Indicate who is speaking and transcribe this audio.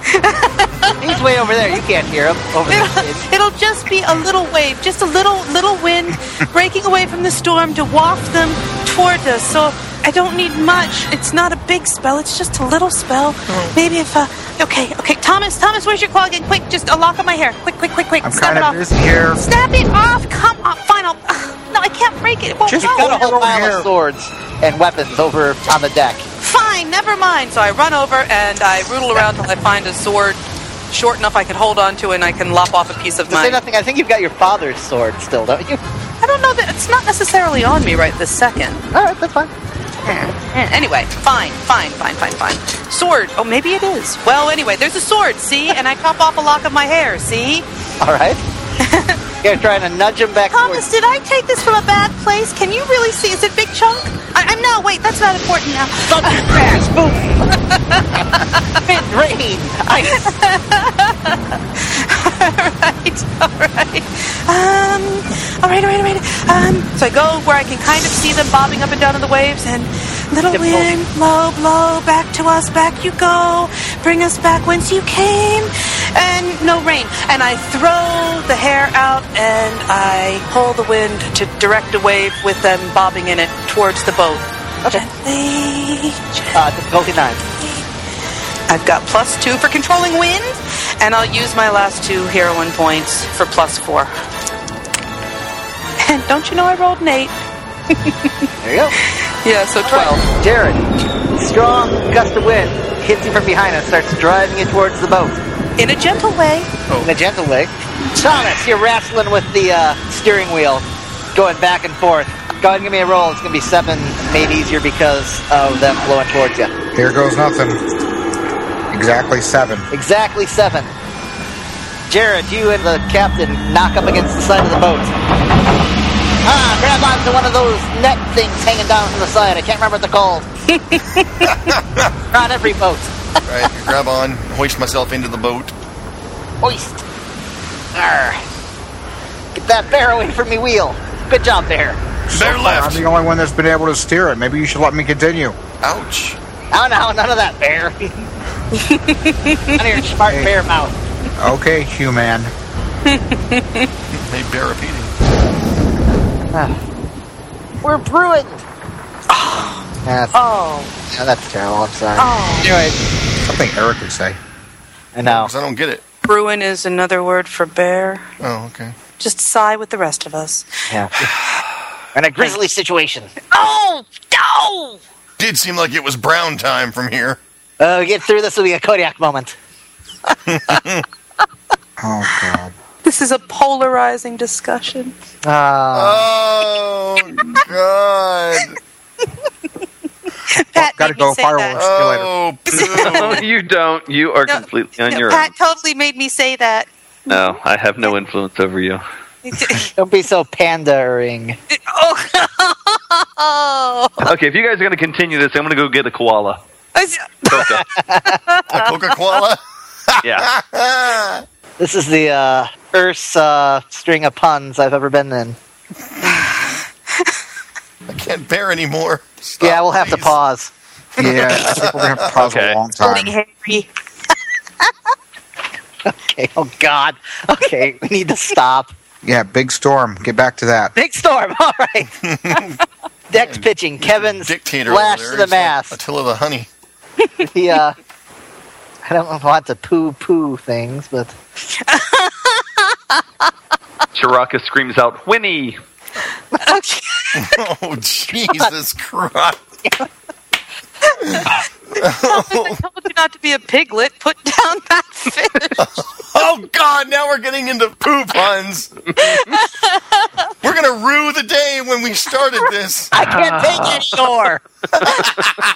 Speaker 1: He's way over there. You can't hear him. Over the shade.
Speaker 2: It'll, it'll just be a little wave, just a little little wind breaking away from the storm to waft them toward us. So I don't need much. It's not a big spell. It's just a little spell. Maybe if uh, okay, okay, Thomas, Thomas, where's your claw again? Quick, just a lock on my hair. Quick, quick, quick, quick.
Speaker 3: I'm
Speaker 2: Snap
Speaker 3: kind
Speaker 2: it
Speaker 3: of
Speaker 2: off.
Speaker 3: busy here.
Speaker 2: Snap it off. Come on, fine. I'll, no, I can't break it. It won't
Speaker 1: You've
Speaker 2: go.
Speaker 1: got a whole pile of swords and weapons over on the deck.
Speaker 2: Fine, never mind. So I run over and I roodle around till I find a sword short enough I can hold on to and I can lop off a piece of
Speaker 1: To say
Speaker 2: mine.
Speaker 1: nothing, I think you've got your father's sword still, don't you?
Speaker 2: I don't know that it's not necessarily on me right this second.
Speaker 1: All right, that's fine.
Speaker 2: Anyway, fine, fine, fine, fine, fine. Sword. Oh, maybe it is. Well, anyway, there's a sword, see? And I chop off a lock of my hair, see?
Speaker 1: All right. You're trying to nudge him back
Speaker 2: Thomas,
Speaker 1: towards.
Speaker 2: did I take this from a bad place? Can you really see? Is it Big Chunk? I, I'm no. Wait, that's not important now.
Speaker 1: Thunder crash, boom. rain, ice.
Speaker 2: all right, all right. Um, all right, all right, all right. Um, so I go where I can kind of see them bobbing up and down in the waves, and little
Speaker 4: Dipple.
Speaker 2: wind, blow, blow, back to us, back you go, bring us back whence you came, and no rain. And I throw the hair out, and I pull the wind to direct a wave with them bobbing in it towards the boat. Okay. Gently,
Speaker 1: Uh, difficulty nine.
Speaker 2: I've got plus two for controlling wind, and I'll use my last two heroine points for plus four. And don't you know I rolled an eight?
Speaker 1: There you go.
Speaker 2: Yeah, so 12.
Speaker 1: Jared, strong gust of wind hits you from behind us, starts driving you towards the boat.
Speaker 2: In a gentle way.
Speaker 1: In a gentle way. Thomas, you're wrestling with the uh, steering wheel, going back and forth. Go ahead and give me a roll. It's going to be seven, made easier because of them blowing towards you.
Speaker 3: Here goes nothing. Exactly seven.
Speaker 1: Exactly seven. Jared, you and the captain knock up against the side of the boat. Ah, grab onto one of those net things hanging down from the side. I can't remember what they're called. Not every boat.
Speaker 5: right, grab on, hoist myself into the boat.
Speaker 1: Hoist. Arr. Get that bear away from me wheel. Good job, bear.
Speaker 3: So far, I'm the only one that's been able to steer it. Maybe you should let me continue.
Speaker 5: Ouch.
Speaker 1: Oh no, none of that bear. None of your smart bear mouth.
Speaker 3: Okay, human.
Speaker 5: They bear repeating.
Speaker 1: We're ruined. That's,
Speaker 2: oh.
Speaker 1: Yeah, that's terrible. I'm sorry.
Speaker 2: Oh.
Speaker 1: Anyway,
Speaker 3: Something Eric would say.
Speaker 1: I know.
Speaker 5: Because I don't get it.
Speaker 2: Bruin is another word for bear.
Speaker 5: Oh, okay.
Speaker 2: Just sigh with the rest of us.
Speaker 1: Yeah. In a grisly situation.
Speaker 2: Oh, no!
Speaker 5: Did seem like it was brown time from here.
Speaker 1: Oh, we get through this will be a Kodiak moment.
Speaker 3: Oh god.
Speaker 2: This is a polarizing discussion.
Speaker 1: Uh,
Speaker 5: Oh God!
Speaker 2: Pat
Speaker 3: Gotta
Speaker 2: made me
Speaker 3: go
Speaker 2: say
Speaker 3: fireworks.
Speaker 2: that.
Speaker 3: See you later.
Speaker 5: Oh,
Speaker 6: no, you don't. You are
Speaker 2: No,
Speaker 6: completely on
Speaker 2: no,
Speaker 6: your own.
Speaker 2: Pat totally made me say that.
Speaker 6: No, I have no influence over you.
Speaker 1: don't be so pandering.
Speaker 2: oh,
Speaker 6: Okay, if you guys are going to continue this, I'm going to go get a koala.
Speaker 2: I s-
Speaker 6: Coca.
Speaker 5: A Coca-Cola.
Speaker 6: yeah.
Speaker 5: Ah.
Speaker 1: This is the uh, first uh, string of puns I've ever been in.
Speaker 5: I can't bear anymore. Stop,
Speaker 1: yeah, we'll have to
Speaker 5: please.
Speaker 1: pause.
Speaker 3: Yeah, I think we're gonna have to pause for
Speaker 6: Okay.
Speaker 3: a long time.
Speaker 2: Harry.
Speaker 1: Okay. Oh God. Okay, we need to stop.
Speaker 3: Yeah, big storm. Get back to that.
Speaker 1: Big storm. All right. Dex pitching. Kevin's
Speaker 5: Dictator.
Speaker 1: flash
Speaker 5: over
Speaker 1: to the
Speaker 5: there. He's like
Speaker 1: mast.
Speaker 5: Attila the Honey.
Speaker 1: The uh, I don't want to poo poo things, but
Speaker 6: Chiraka screams out, Winnie!
Speaker 2: Okay.
Speaker 5: Oh Jesus Christ!
Speaker 2: I told you not to be a piglet. Put down that fish.
Speaker 5: Oh God! Now we're getting into poo puns. we're gonna rue the day when we started this.
Speaker 1: I can't take it anymore.